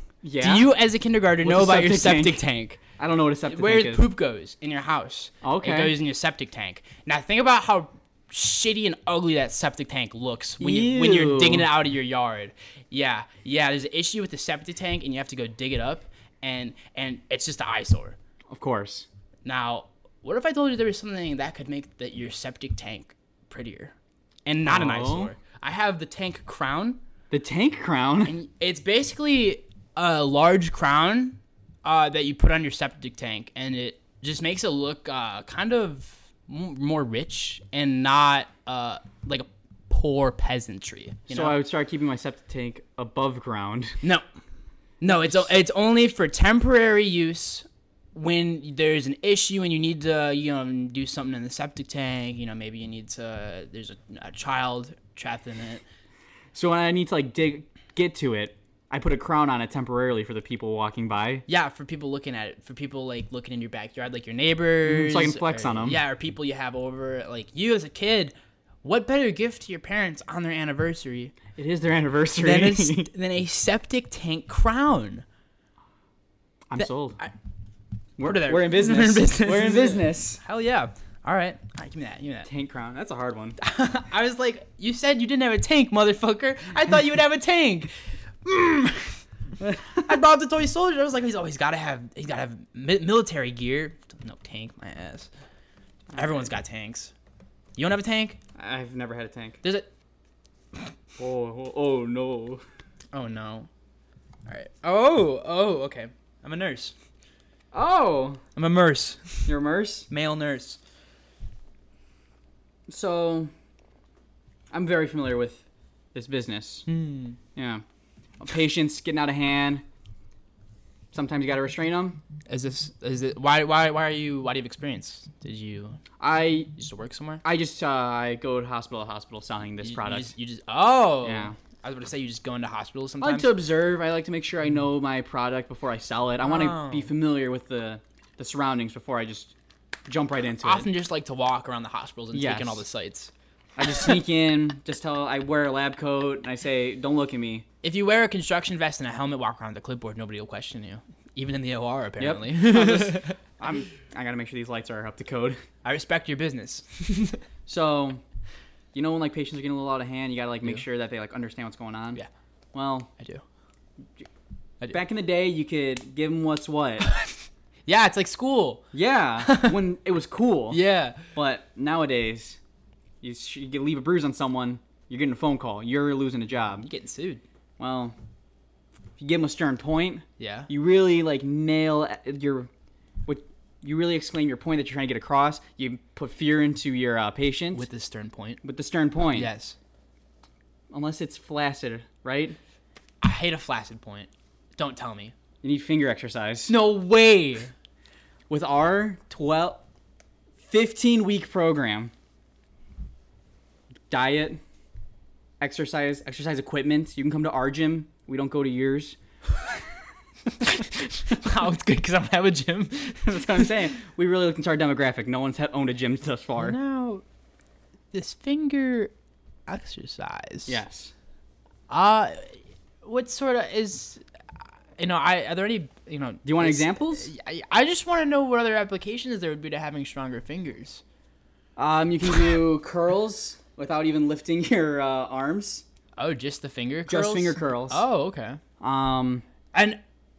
Yeah. Do you, as a kindergartner, know What's a about your septic septic tank? I don't know what a septic Where tank is. poop goes in your house. Okay. It goes in your septic tank. Now think about how shitty and ugly that septic tank looks when you when you're Ew. digging it out of your yard. Yeah. Yeah, there's an issue with the septic tank and you have to go dig it up and and it's just an eyesore. Of course. Now, what if I told you there was something that could make that your septic tank prettier and not an Oh. eyesore? I have the tank crown. The tank crown. It's basically a large crown uh, that you put on your septic tank, and it just makes it look uh, kind of m- more rich and not uh, like a poor peasantry. You So know? I would start keeping my septic tank above ground. no, no, it's o- it's only for temporary use when there's an issue and you need to you know do something in the septic tank. You know maybe you need to there's a, a child trapped in it. So when I need to like dig get to it, I put a crown on it temporarily for the people walking by. Yeah, for people looking at it, for people like looking in your backyard, like your neighbors. Mhm, so I can flex or- on 'em. Yeah, or people you have over, like you as a kid. What better gift to your parents on their anniversary It is their anniversary. than a, s- than a septic tank crown? I'm sold. I- we're, Put it there. we're in business. We're in business. Hell yeah! All right, All right give me that. Give me that. Tank crown. That's a hard one. I was like, you said you didn't have a tank, motherfucker. I thought you would have a tank. Mm. I bought the toy soldier. I was like, he's always got to have, he's got to have mi- military gear. No tank, my ass. Everyone's got tanks. You don't have a tank? I've never had a tank. There's a. Oh, oh, oh no. Oh no. All right. Oh, oh, okay. I'm a nurse. Oh, I'm a nurse. your MERS. Male nurse. So, I'm very familiar with this business. Hmm. Yeah, patients getting out of hand. sometimes you got to restrain them. Is this is it why why why are you why do you have experience? Did you I used to work somewhere? I just uh, I go to hospital to hospital selling this You- you product. just- You just, oh Yeah. I was about to say you just go into hospitals I like sometimes. to observe. I like to make sure I know my product before I sell it. I want to Oh. be familiar with the the surroundings before I just jump right into it. Often just like to walk around the hospitals and take in Yes. all the sites. I just sneak in, just tell I wear a lab coat, and I say, "Don't look at me." If you wear a construction vest and a helmet, walk around with a clipboard, nobody will question you. Even in the OR, Yep. apparently. I'm just- I'm. I gotta make sure these lights are up to code. I respect your business. So, you know when like patients are getting a little out of hand, you gotta like make Yeah. sure that they like understand what's going on. Yeah. Well, I do. Yeah. back in the day, you could give them what's what. Yeah, it's like school. yeah. When it was cool. Yeah. But nowadays, you, sh- you get- leave a bruise on someone, you're getting a phone call. You're losing a job. You're getting sued. Well, if you give them a stern point, Yeah. you really like nail at- your what you really explain your point that you're trying to get across. You put fear into your uh, patient With with, this stern point. the stern point. Yes. Unless it's flaccid, right? I hate a flaccid point. Don't tell me. You need finger exercise. No way. With our 12 15 week program, diet, exercise, exercise equipment, you can come to our gym. We don't go to yours. wow, it's good because I don't have a gym. That's what I'm saying. We really looked into our demographic. No one's ha- owned a gym thus far. Now, this finger exercise. Yes. Uh, what sort of is, you know, I are there any, you know, do you want examples? I, I just want to know what other applications there would be to having stronger fingers. Um, you can do curls without even lifting your uh, arms. Oh, just the finger curls. Just finger curls. Oh, okay. Um, And